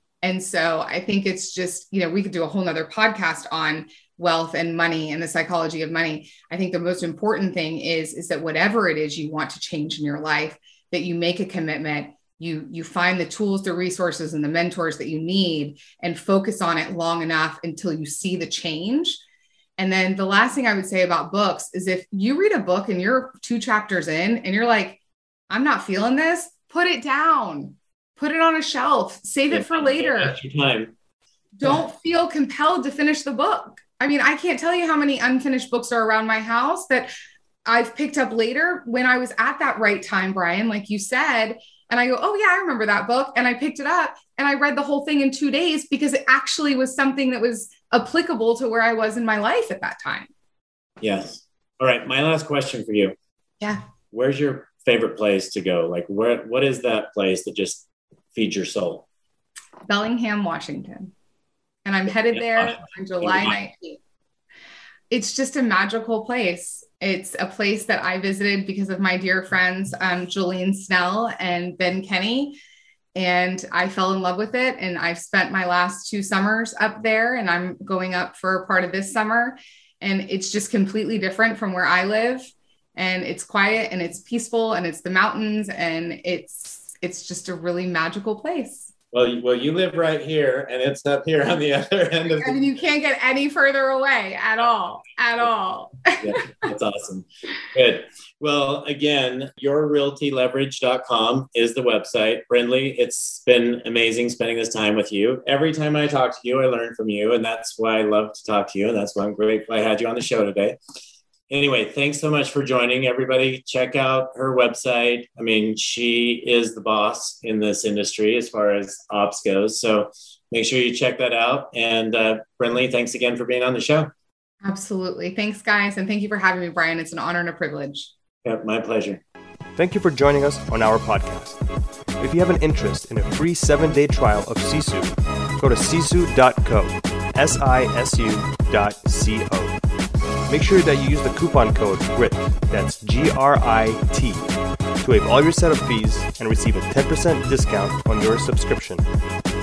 And so I think it's just, you know, we could do a whole nother podcast on wealth and money and the psychology of money. I think the most important thing is, is that whatever it is you want to change in your life, that you make a commitment you you find the tools the resources and the mentors that you need and focus on it long enough until you see the change. And then the last thing i would say about books is if you read a book and you're two chapters in and you're like i'm not feeling this put it down. Put it on a shelf. Save it for later. Don't feel compelled to finish the book. I mean i can't tell you how many unfinished books are around my house that I've picked up later when I was at that right time, Brian, like you said. And I go, oh, yeah, I remember that book. And I picked it up and I read the whole thing in two days because it actually was something that was applicable to where I was in my life at that time. Yes. All right. My last question for you. Yeah. Where's your favorite place to go? Like, where, what is that place that just feeds your soul? Bellingham, Washington. And I'm headed there on July 19th. It's just a magical place it's a place that I visited because of my dear friends, um, Julian Snell and Ben Kenny. And I fell in love with it. And I've spent my last two summers up there, and I'm going up for part of this summer. And it's just completely different from where I live. And it's quiet and it's peaceful and it's the mountains and it's it's just a really magical place. Well, well, you live right here, and it's up here on the other end of. I mean, you can't get any further away at all, at all. yeah, that's awesome. Good. Well, again, yourrealtyleverage.com is the website. Brindley, it's been amazing spending this time with you. Every time I talk to you, I learn from you, and that's why I love to talk to you, and that's why I'm grateful I had you on the show today. Anyway, thanks so much for joining everybody. Check out her website. I mean, she is the boss in this industry as far as ops goes. So make sure you check that out. And uh, Brinley, thanks again for being on the show. Absolutely. Thanks, guys. And thank you for having me, Brian. It's an honor and a privilege. Yeah, my pleasure. Thank you for joining us on our podcast. If you have an interest in a free seven day trial of Sisu, go to sisu.co, S I S U dot C O. Make sure that you use the coupon code GRIT, that's G R I T, to waive all your setup fees and receive a 10% discount on your subscription.